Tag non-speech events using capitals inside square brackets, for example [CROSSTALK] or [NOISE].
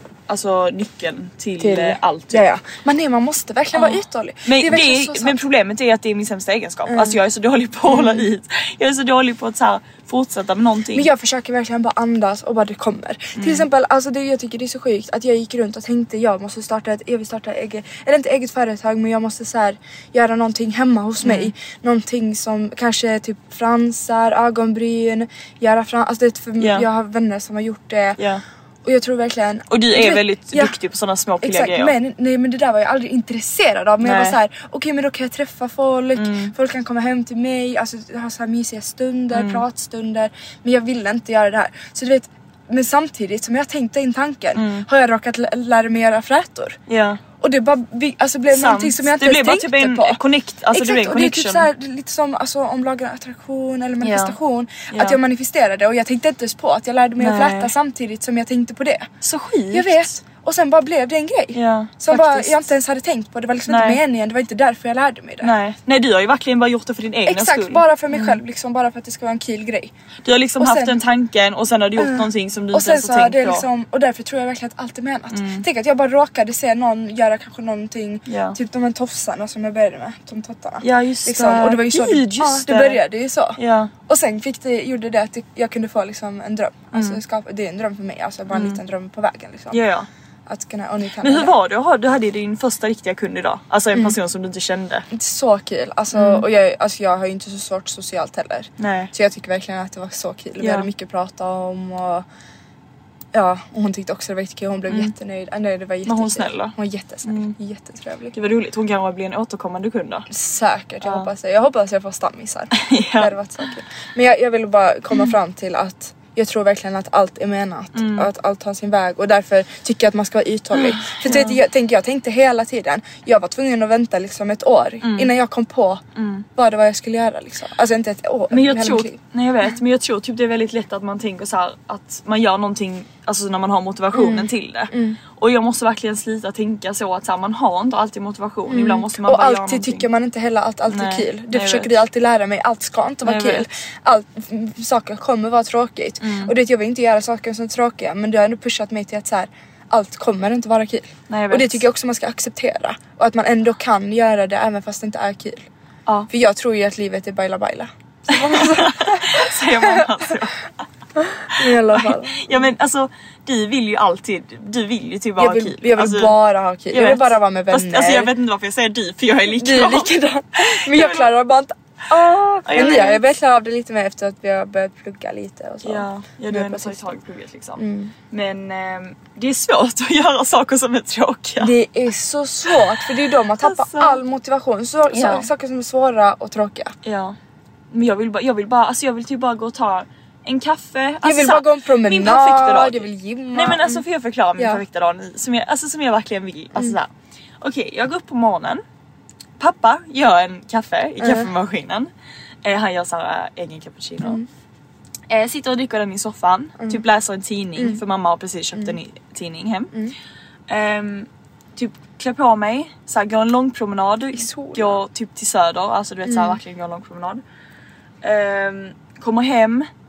Alltså nyckeln till, eh, allt. typ. Ja, ja. Men nej, man måste verkligen vara uthållig. Men, det är verkligen så sant. Mm. men problemet är att det är min sämsta egenskap. Alltså jag är så dålig på att hålla i. Jag är så dålig på att så här, fortsätta med någonting. Men jag försöker verkligen bara andas och bara det kommer. Mm. Till exempel, alltså det jag tycker det är så sjukt att jag gick runt och tänkte jag måste starta ett, jag vill starta eget, eller inte eget företag men jag måste så här, göra någonting hemma hos Mm. mig. Någonting som kanske typ fransar, ögonbryn, göra frans, alltså det, är för Ja. jag har vänner som har gjort det. Ja. Och jag tror verkligen... Och du är vet- väldigt ja. duktig på sådana små pilliga Exakt, grejer. men, nej, men det där var jag aldrig intresserad av. Men jag Nej. var Mm. så här, okej men då kan jag träffa folk, folk kan komma hem till mig, alltså ha så här mysiga stunder, pratstunder. Men jag ville inte göra det här. Så du vet, men samtidigt som jag tänkte in tanken Mm. har jag råkat lä- lära mig göra frätor. Ja. Och det bara bi- alltså, blev Sant. någonting som jag inte Det ens blev bara tänkte typ en på. connect- alltså, det blev en och det är typ connection. så här, det är lite som alltså, om lagen av attraktion eller manifestation. Att jag manifesterade och jag tänkte inte ens på att jag lärde mig att Nej. fläta samtidigt som jag tänkte på det. Så sjukt. Jag vet. Och sen bara blev det en grej. Ja, som bara, faktiskt. jag inte ens hade tänkt på. Det var liksom Nej. inte meningen. Det var inte därför jag lärde mig det. Nej. Mm. Nej du har ju verkligen bara gjort det för din egna Exakt, skull. bara för mig själv. Liksom, bara för att det ska vara en kul grej. Du har liksom och haft sen- den tanken och sen har du gjort någonting som du och inte sen ens så har har det tänkt på. liksom, och därför tror jag verkligen att allt är menat. Tänk att jag bara råkade se någon göra kanske någonting, Mm. Ja. typ de här tofsarna som jag började med, tomtottarna. Ja, just liksom. det. Och det var ju så Gud, ja, just det det. började ju så. Ja. Och sen fick det, gjorde det att jag kunde få liksom en dröm. Alltså, skapa, det är en dröm för mig, alltså bara en liten dröm på vägen. Liksom. Mm. Ja, ja. Att kunna, och nu kan Men jag hur det. var det att ha- Du hade ju din första riktiga kund idag. Alltså Mm. en person som du inte kände. Så kul! Alltså, Mm. och jag, alltså, jag har ju inte så svårt socialt heller. Nej. Så jag tycker verkligen att det var så kul. Vi Ja. hade mycket att prata om och ja, och hon tyckte också det var jättekul. Hon blev jättenöjd. Ah, nej, det var Mm. hon jättekul. snäll då? Mm. Hon var jättesnäll. Jättetrevlig. Gud vad roligt. Hon kanske blir en återkommande kund då. [LAUGHS] Säkert, jag Ja. hoppas det. Jag hoppas jag får stammisar. [LAUGHS] Det Ja. hade varit så kul. Men jag, jag vill bara komma fram till att jag tror verkligen att allt är menat Mm. och att allt har sin väg och därför tycker jag att man ska vara uthållig. För ja. jag, tänk, jag tänkte hela tiden, jag var tvungen att vänta liksom ett år Mm. innan jag kom på vad det var jag skulle göra. Liksom. Alltså inte ett år, Men jag hela tror, mitt liv. nej jag vet, men jag tror typ det är väldigt lätt att man tänker så här att man gör någonting alltså när man har motivationen Mm. till det. Och jag måste verkligen slita tänka så att så här, man har inte alltid motivation, ibland måste man Mm. och bara göra alltid någonting. tycker man inte heller att allt är Nej, kul. nej, Det jag försöker vet. vi alltid lära mig. Allt ska inte vara Nej, jag kul. vet. Mm. Allt, m- saker kommer vara tråkigt. Och det, jag vill inte göra saker som är tråkiga men du har ändå pushat mig till att så här, allt kommer inte vara kul. Nej, jag och det vet. tycker jag också man ska acceptera. Och att man ändå kan göra det även fast det inte är kul. Ja. För jag tror ju att livet är baila baila. [LAUGHS] Säger man alltså. I alla fall. Ja men alltså du vill ju alltid, du vill ju typ [LAUGHS] bara Jag ha vill, kul. jag vill alltså, bara ha kul. Jag, vill vet. bara vara med vänner. Fast, alltså jag vet inte varför jag säger du för jag är likadan. [LAUGHS] Du är likadan. Men jag klarar bara inte Ah, Ja, jag men jag, vet. jag börjar klara av det lite mer efter att vi har börjat plugga lite och så. Ja, ja Men du har jag bara ändå tagit tycker- tag i plugget liksom. Mm. Men ehm, det är svårt att [LAUGHS] göra saker som är tråkiga. Det är så svårt för det är då man tappar Alltså. all motivation. Så, Ja. så, saker som är svåra och tråkiga. Ja. Men jag vill bara, jag vill bara, alltså jag vill typ bara gå och ta en kaffe. Alltså Jag vill så här, bara gå en Min perfekta dag. promenad, jag vill gymma. Nej men alltså får jag förklara min Ja. Mm. perfekta dag nu, som jag, alltså, som jag verkligen vill. Alltså, så här. Okej, jag går upp på morgonen. Pappa gör en kaffe i Mm. kaffemaskinen. Eh, han gör såhär egen cappuccino. Mm. Eh, sitter och dricker den i soffan, typ läser en tidning Mm. för mamma har precis köpt en i- tidning hem. Ehm, typ klär på mig, såhär, går en lång promenad. solen. Går typ till söder, alltså du vet Mm. såhär verkligen går en lång promenad. Ehm, kommer hem,